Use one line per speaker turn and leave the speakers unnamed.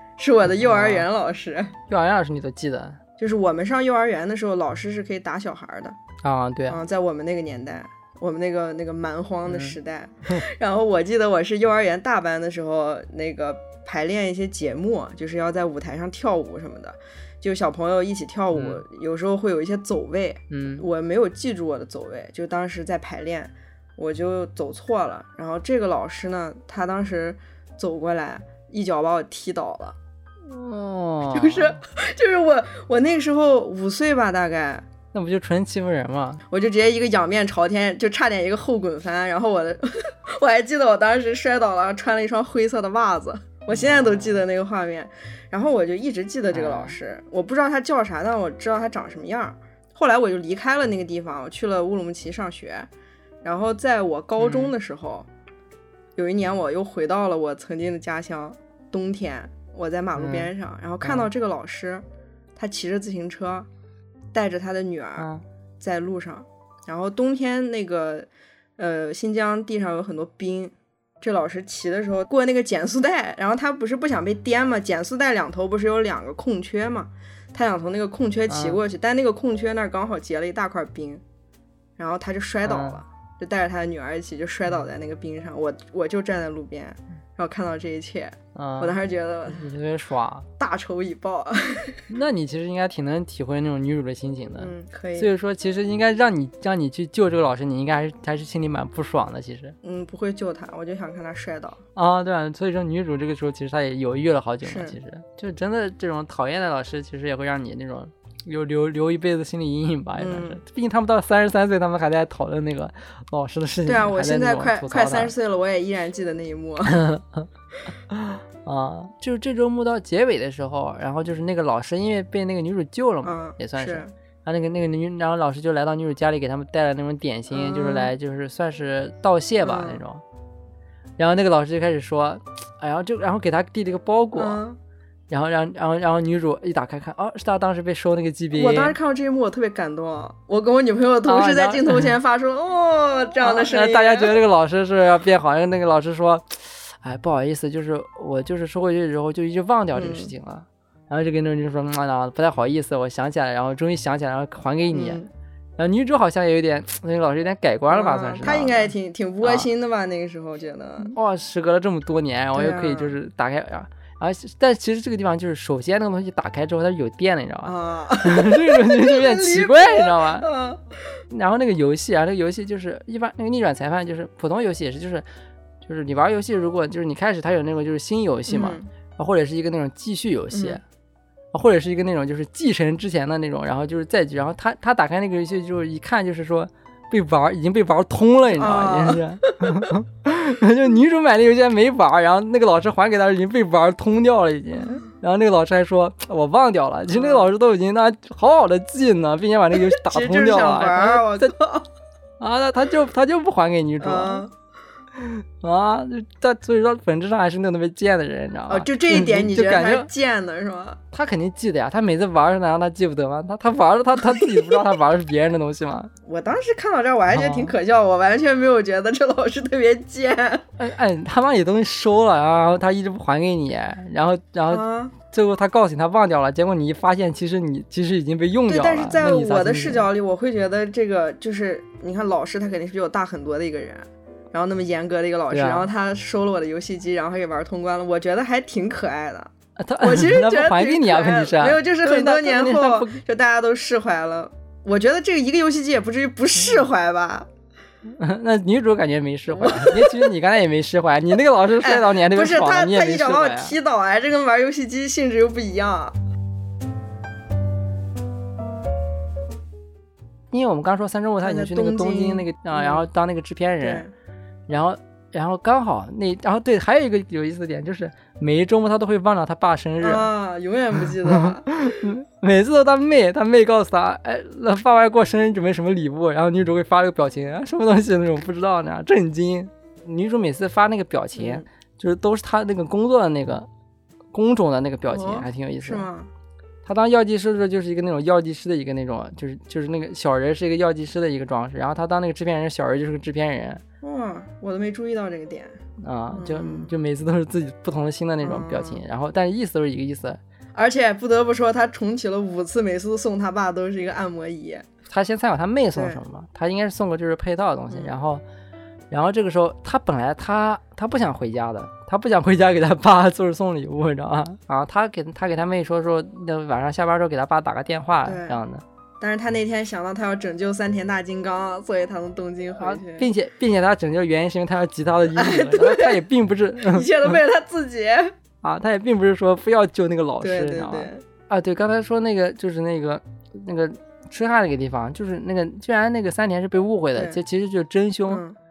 是我的幼儿园老师。
幼儿园老师你都记得
就是我们上幼儿园的时候，老师是可以打小孩儿的。
啊？嗯对，
嗯，在我们那个年代，我们那个那个蛮荒的时 代。然后我记得我是幼儿园大班的时候，那个排练一些节目，就是要在舞台上跳舞什么的，就小朋友一起跳舞，
嗯
有时候会有一些走位，
嗯，
我没有记住我的走位，就当时在排练，我就走错了。然后这个老师呢，他当时走过来，一脚把我踢倒了。
哦，
就是就是我我那个时候五岁吧，大概
那不就纯欺负人吗？
我就直接一个仰面朝天，就差点一个后滚翻。然后我的 我还记得我当时摔倒了，穿了一双灰色的袜子。我现在都记得那个画面，然后我就一直记得这个老师，我不知道他叫啥，但我知道他长什么样儿。后来我就离开了那个地方，我去了乌鲁木齐上学。然后在我高中的时候，有一年我又回到了我曾经的家乡，冬天我在马路边上，然后看到这个老师，他骑着自行车，带着他的女儿，
啊，
在路上，然后冬天那个呃新疆地上有很多冰，这老师骑的时候过那个减速带，然后他不是不想被颠嘛，减速带两头不是有两个空缺嘛，他想从那个空缺骑
啊
过去，但那个空缺那儿刚好结了一大块冰，然后他就摔倒了，就带着他的女儿一起就摔倒在那个冰上，我我就站在路边，然后看到这一切，
啊
我当时觉得
你特别爽。
大仇已报，
那你其实应该挺能体会那种女主的心情的。
嗯，可
所
以，
以说，其实应该让你让你去救这个老师，你应该还是还是心里蛮不爽的。其实
嗯，不会救他，我就想看他摔倒，
啊，对啊，所以说女主这个时候其实她也犹豫了好久嘛。
是
其实就真的这种讨厌的老师，其实也会让你那种留留留一辈子心理阴影吧，也算是。
嗯
毕竟他们到三十三岁，他们还在讨论那个老师的事情。
对啊，
还
我
在
现
那
在
种
快
吐槽
快
他
三十岁了，我也依然记得那一 幕。
啊，就是这周末到结尾的时候，然后就是那个老师因为被那个女主救了嘛，
嗯，
也算
是
是。然后那个那个女，然后老师就来到女主家里，给他们带了那种点心，就是来就是算是道谢吧、
嗯
那种。然后那个老师就开始说，哎，然后就然后给他递了一个包裹，
嗯，
然后然后然后然后女主一打开看，哦，是她当时被收那个 GBA。
我当时看到这一幕，我特别感动。我跟我女朋友
哦
同时在镜头前发 出、哦这样的声
啊
音，
大家觉得这个老师是要变好，然后那个老师说：“哎，不好意思，就是我就是收回去之后就一直忘掉这个
嗯
事情了。然后就跟那个女主说：“嗯啊，不太好意思，我想起来了，然后终于想起来了，然后还给你。
嗯
然后女主好像也有点，那个老师有点改观了吧，
嗯
算是。啊
他应该也挺挺窝心的吧？那个时候觉得，
哇，时隔了这么多年，我又可以
对啊
就是打开啊。而且但其实这个地方就是，首先那个东西打开之后它是有电的，你知道吧？
啊，
这个东西就有点奇怪，你知道吗？
嗯
然后那个游戏啊，那个游戏就是一般那个逆转裁判就是普通游戏也是就是就是你玩游戏，如果就是你开始它有那种就是新游戏嘛，
嗯
啊或者是一个那种继续游戏，
嗯
啊或者是一个那种就是继承之前的那种，然后就是再去，然后他他打开那个游戏就是一看就是说被玩已经被玩通了，你知道吗？
啊
已经是，就 女主买的游戏还没玩，然后那个老师还给她已经被玩通掉了已经。
嗯
然后那个老师还说，我忘掉了，其实那个老师都已经那好好的记呢，并且把那个游戏打
其实
通哎
就是
掉
想
了，
玩
然后
儿，我靠，
啊，那他就他就不还给女主
嗯，
啊，就但所以说本质上还是那种特别贱的人，你知道吗？
哦，就这一点
嗯
你
就
觉得
感
他是
觉
贱的是吗？
他肯定记得呀，他每次玩儿是难道他记不得吗？他他玩儿他他自己不知道他玩儿是别人的东西吗？
我当时看到这儿，我还觉得挺
哦
可笑，我完全没有觉得这老师特别贱
哎哎，他把你东西收了，然后他一直不还给你，然后然后
啊。
最后他告诉你他忘掉了，结果你一发现其实你其实已经被用
对，
掉了。
但是在
那你咋
我的
心
视
里
角里，我会觉得这个就是，你看老师他肯定是比我大很多的一个人，然后那么严格的一个老师，
对啊
然后他收了我的游戏机，然后还给玩通关了，我觉得还挺可爱 的。
啊 他
我其实
他
觉得
不还给
挺
你啊，
可爱
问题
的
是
没有，就是
对
很
那
多年
那那
后
不，
就大家都释怀了。我觉得这个一个游戏机也不至于不释
嗯
怀吧？
那女主感觉没 释怀，因为其实你刚才也没释怀，你那个老师摔倒你还特
哎不
别
是
爽
他，
了，你也
他
没
一
释
脚把我
怀啊。
踢倒，哎，这跟玩游戏机性质又不一样。
因为我们刚说三周末他已经去那个东京那个啊、
嗯
然后当那个制片
对
人，，然后然后刚好那然后对，还有一个有意思的点就是每一周末他都会忘了他爸生日，
啊，永远不记 得。
每次都他妹他妹告诉他，哎，那爸爸要过生日准备什么礼物，然后女主会发了个表情，啊、什么东西那种不知道呢，震惊。女主每次发那个表情，
嗯
就是都是她那个工作的那个工种的那个表情，
哦
还挺有意思
是
的。
吗？
他当药剂师的时候，就是一个那种药剂师的一个那种，就是就是那个小人是一个药剂师的一个装饰，然后他当那个制片人，小人就是个制片人
哇，我都没注意到这个点。
啊、就
嗯
就每次都是自己不同的新的那种表情，然后但是意思都是一个意思。
而且不得不说，他重启了五次，每次送他爸都是一个按摩仪。
他先参考他妹送了什么嘛，他应该是送个就是配套的东西，
嗯
然后然后这个时候他本来他他不想回家的，他不想回家给他爸就是送礼物，你知道吗？啊，他给他给他妹说说，那晚上下班之后给他爸打个电话
对
这样的。
但是他那天想到他要拯救三田大金刚，所以他从东京
啊
回去，，
并且并且他拯救的原因是因为他要吉他的衣服，然后他也并不是
一切都为了他自己。
啊，他也并不是说非要救那个老师，
对
你
对嗯
知道吗？
对，
啊，对，刚才说那个就是那个那个痴汉那个地方，就是那个居然那个三田是被误会的，
对
这其实就是真凶。
嗯，